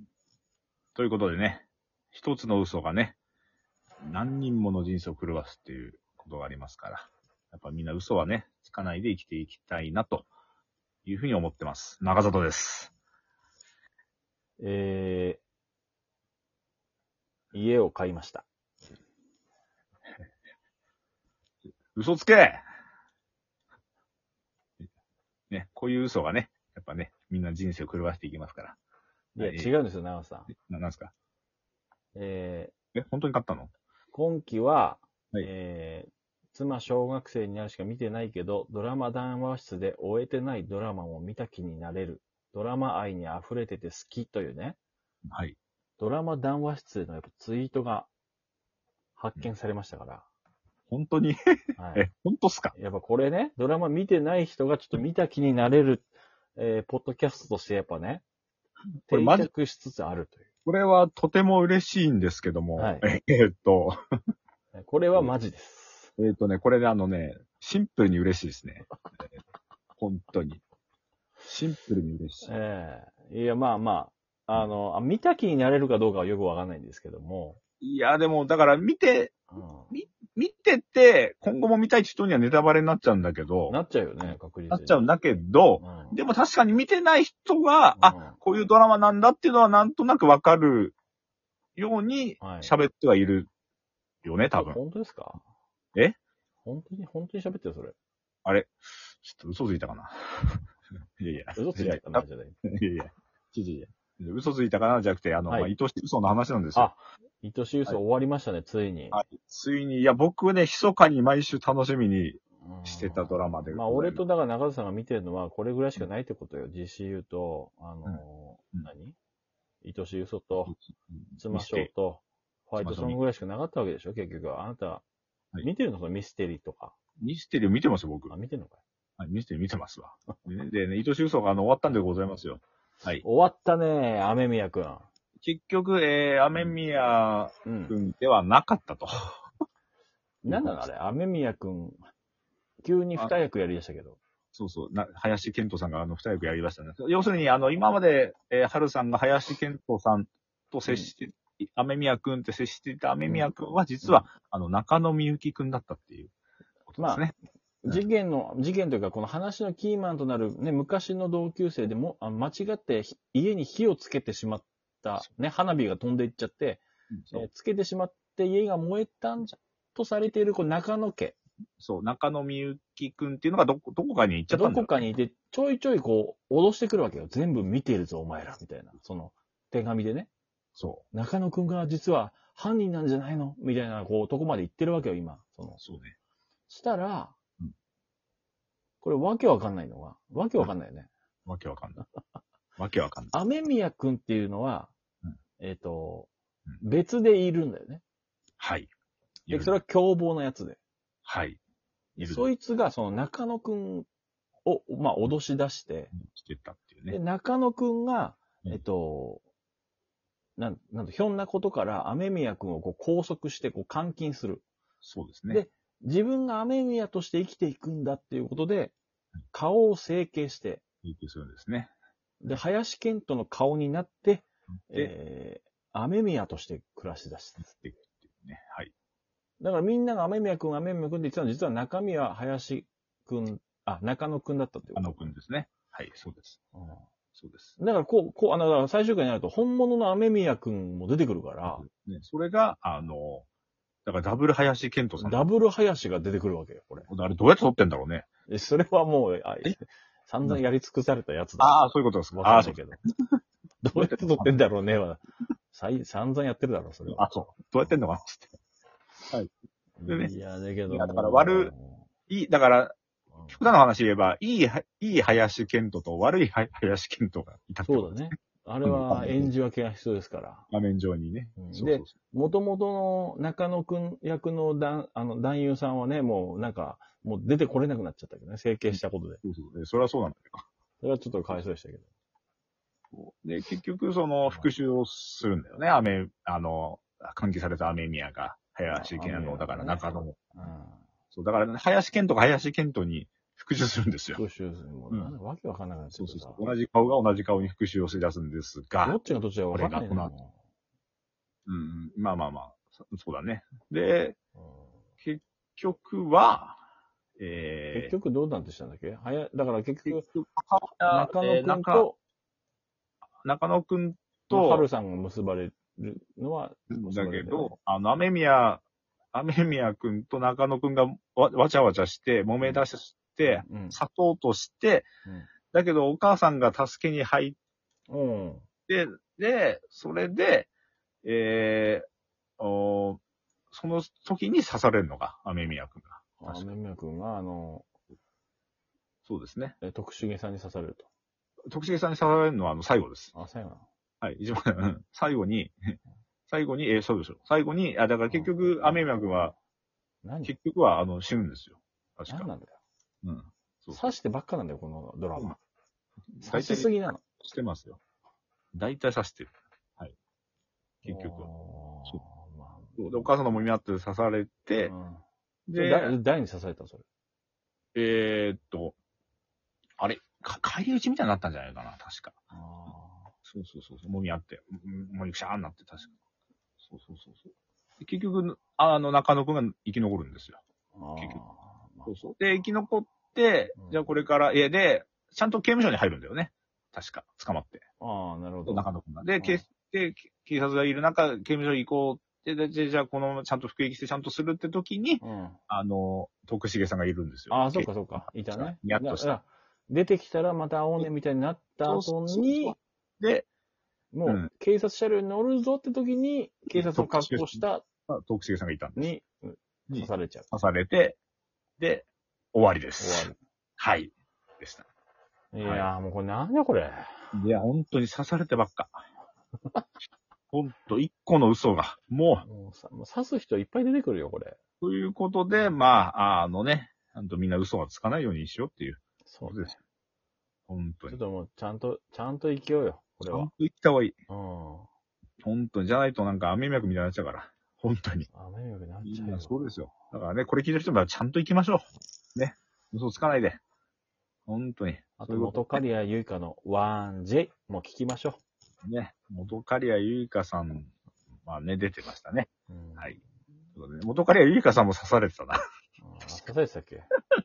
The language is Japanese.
ということでね、一つの嘘がね、何人もの人生を狂わすっていうことがありますから、やっぱみんな嘘はね、つかないで生きていきたいなというふうに思ってます。中里です。えー、家を買いました。 嘘つけね、こういう嘘がね、やっぱね、みんな人生を狂わしていきますから。いや、はい違うんですよ、長尾さん。な、なんすかえー、え、本当に買ったの今期は、はいえー、妻小学生になるしか見てないけど、ドラマ談話室で終えてないドラマも見た気になれる。ドラマ愛に溢れてて好きというね、はい。ドラマ談話室でのやっぱツイートが発見されましたから。本当にはい。え、本当っすかやっぱこれね、ドラマ見てない人がちょっと見た気になれる、えー、ポッドキャストとしてやっぱね、これ定マジ着しつつあるといこれはとても嬉しいんですけども、はいえーっと、うね。これはマジです。えっ、とね、これであのね、シンプルに嬉しいですね。えー本当に。シンプルに嬉しい。ええいや、まあまあ、あの、あ見た気になれるかどうかはよくわかんないんですけども、いや、でも、だから見て、うみ見てて、今後も見たい人にはネタバレになっちゃうんだけどん、、なっちゃうよね、確実に。なっちゃうんだけど、うん。でも確かに見てない人は、うんあ、こういうドラマなんだっていうのはなんとなくわかるようにはい喋ってはいるよね、多分。本当ですかえ本当に、本当に喋ってるそれ。あれちょっと嘘ついたかな いやいや。嘘ついたな、じゃない。いやいや、いやいや嘘ついたかなじゃなくて、あの、はいまあ、愛しい嘘の話なんですよ。あ、愛しい嘘終わりましたね、ついに。はい。ついに、いや、僕ね、密かに毎週楽しみにうんしてたドラマで。まあ、俺と、だから中田さんが見てるのは、これぐらいしかないってことよ。GCU と、あのーうん何愛しい嘘と、つ妻賞と、ホワイトソングぐらいしかなかったわけでしょ結局は。あなた、い見てるのそのミステリーとか。ミステリー見てますよ、僕。あ、はい、見てるのかいミステリー見てますわ。 でね、愛しい嘘があの終わったんでございますよ。はい。終わったね雨宮くん。結局、えー、雨宮うくん。んではなかったと。なんなのあれ雨宮くん、急に二役やりだしたけど。そうそう。な、林健人さんがあの二役やりましたね。要するに、あの、今まで、えー、春さんが林健人さんと接して、雨宮くんって接していた雨宮くんは、実は、あの、中野みゆきくんだったっていうことですね。うん事件の、事件というか、この話のキーマンとなる、ね、昔の同級生でも、あ間違ってひ家に火をつけてしまった、ね、花火が飛んでいっちゃって、うんえそうーつけてしまって家が燃えたんじゃとされているこう中野家、そう、中野みゆきくんっていうのがどこ、どこかに行っちゃったどんだこよかにいて、ちょいちょいこう、脅してくるわけよ。全部見てるぞ、お前ら、みたいな。その、手紙でね、そ中野くんが実は犯人なんじゃないのみたいな、こう、とこまで行ってるわけよ、今。そうの、。そうね。したらうん、これわけわかんないのが、わけわかんないよね。わけわかんない。わけわかんない。雨宮くんっていうのはうん、えっとうん、別でいるんだよね。はい。いで、るそれは凶暴なやつで。はい。いる。そいういつがその中野くんを、まあ、脅し出して、来てたっていうで、ね。中野くんが、うんえっと、なん、なんと、ひょんなことから雨宮くんをこう拘束して、こう監禁する。そうですね。で自分が雨宮として生きていくんだっていうことで、顔を整形して、提供するんですね。で、林健人の顔になって、で、えー、雨宮として暮らし出した。っていうね。はい。だからみんなが雨宮くん、雨宮くんって言ってたの、実は中身は林くん、あ、中野くんだったっていうあこのと。くんですね。はい、そうです。うんそうです。だから、こう、こう、あの、だから最終回になると、本物の雨宮くんも出てくるから、ね、それが、あの、だからダブル林健人さん。ダブル林が出てくるわけよ、これ。あれどうやって撮ってんだろうね。でそれはもう、あえ散々やり尽くされたやつだ。ああ、そういうことですか。わああ、かんそうないでけど。どうやって撮ってんだろうねは、さい散々やってるだろう、それすは。あそう。どうやってんのかなつって。でねいや、だけど。いやだから悪いい、だから、うん極端な話言えば、いいは、いい林健人と悪いは林健人がいたってことそうだね。あれは演じ分けが必要ですから。画面上にね。うんそうそうそうもともとの中野くん役の男あの男優さんはね、もうなんか、もう出てこれなくなっちゃったけどね、整形したことで。そうそうでそれはそうなんだけそれはちょっとかわいそうでしたけど。ど。で、結局、その、復讐をするんだよね。雨、あの、監禁された雨宮が、林健雨宮が人、ねだから中野も。うんそう、だから、ね、林健人が林健人に復復讐するんですよ。復讐する。もう、うんなんかわけわかんなくなっちゃそうっそうそた。う。同じ顔が同じ顔に復讐をすり出すんですどがっ、ちがどっちだかわかんないんだもんうんうん、まあまあまあ、そそうだね。で、うん結局は、結えー、局どうなんてしたんだっけ早いだから結局、結局、中野えーくん中と、中野くんまあと春、さんが結ばれるのは、だけど、あの、雨宮、雨宮くんと中野くんがわわちゃわちゃして、揉め出して、うん、砂糖として、うんだけどお母さんが助けに入っうん。で、で、それで、えー、おーその時に刺されるのが、雨宮くんが。あ確かにめみやくんが、あの、そうですね。え徳重さんに刺される徳重さんに刺されるのは、あの、最後です。と。あ、最後なのはい、一番、うん最後に、 最後に、えーそうですよ。最後に、あ、だから結う局、ん雨宮くんは、何結局は、あの、死ぬんですよ。確何なか。んだよ。うん。そうそう刺してばっかなんだよ、このドラマ。刺大し体、すしぎなの。てますよ。大体刺してる。はい。結局は。そ。そうまで、お母さんのもみ合って刺されあ、て、うんそれで、誰誰に刺されたのそれ。えーっと、あれ、か、返り討ちみたいになったんじゃないかな、確か。あそうそうそうそう、揉み合って、うんもみくしゃーになって、確か。そうそうそうそう。で結局、あの、中野くんが生き残るんですよ。ーあー。結局まあそうそう。で、生き残ってうん、じゃあこれから、家で、ちゃんと刑務所に入るんだよね。確か、捕まって。ああ、なるほど。中野くんが。で、うん警でけ警察がいる中、刑務所に行こうって、ででじゃあこのままちゃんと服役してちゃんとするって時に、うん。あの、徳重さんがいるんですよ。ああ、そっかそっか。いたね。やっとしただから出てきたらまた会おうねみたいになった後に、で、もううん警察車両に乗るぞって時に、警察の格好したまあ徳重さんがいたんです。に刺されちゃう。刺されて、で、終わりです。終わはい。でした。る。いやーもうこれなんだこれ。いや、本当に刺されてば っか。本当一個の嘘が。ももうさもう刺す人いっぱい出てくるよ、これ。う、ということで、まあ、あのね、ちゃんとみんな嘘がつかないようにしようっていうそことです。本当ちょっに。ともう、ちゃんと、ちゃんと生きようよ、こちれゃんはと。言った方がいい。う本当に。じゃないとなんか雨脈みたいになっちゃうから。本当に。ん。雨よくなっみちゃんうよ。なそうですよ。だからね、これ聞いてる人もちゃんと行きましょう。ね。嘘つかないで。本当に。そあうと、いうこと元カリアユイカの 1J も聞きましょね、元カリアユイカさん、まあね、出てましたね。う。うんはい。ということで元カリアユイカさんも刺されてたな。 あ刺されてたっ け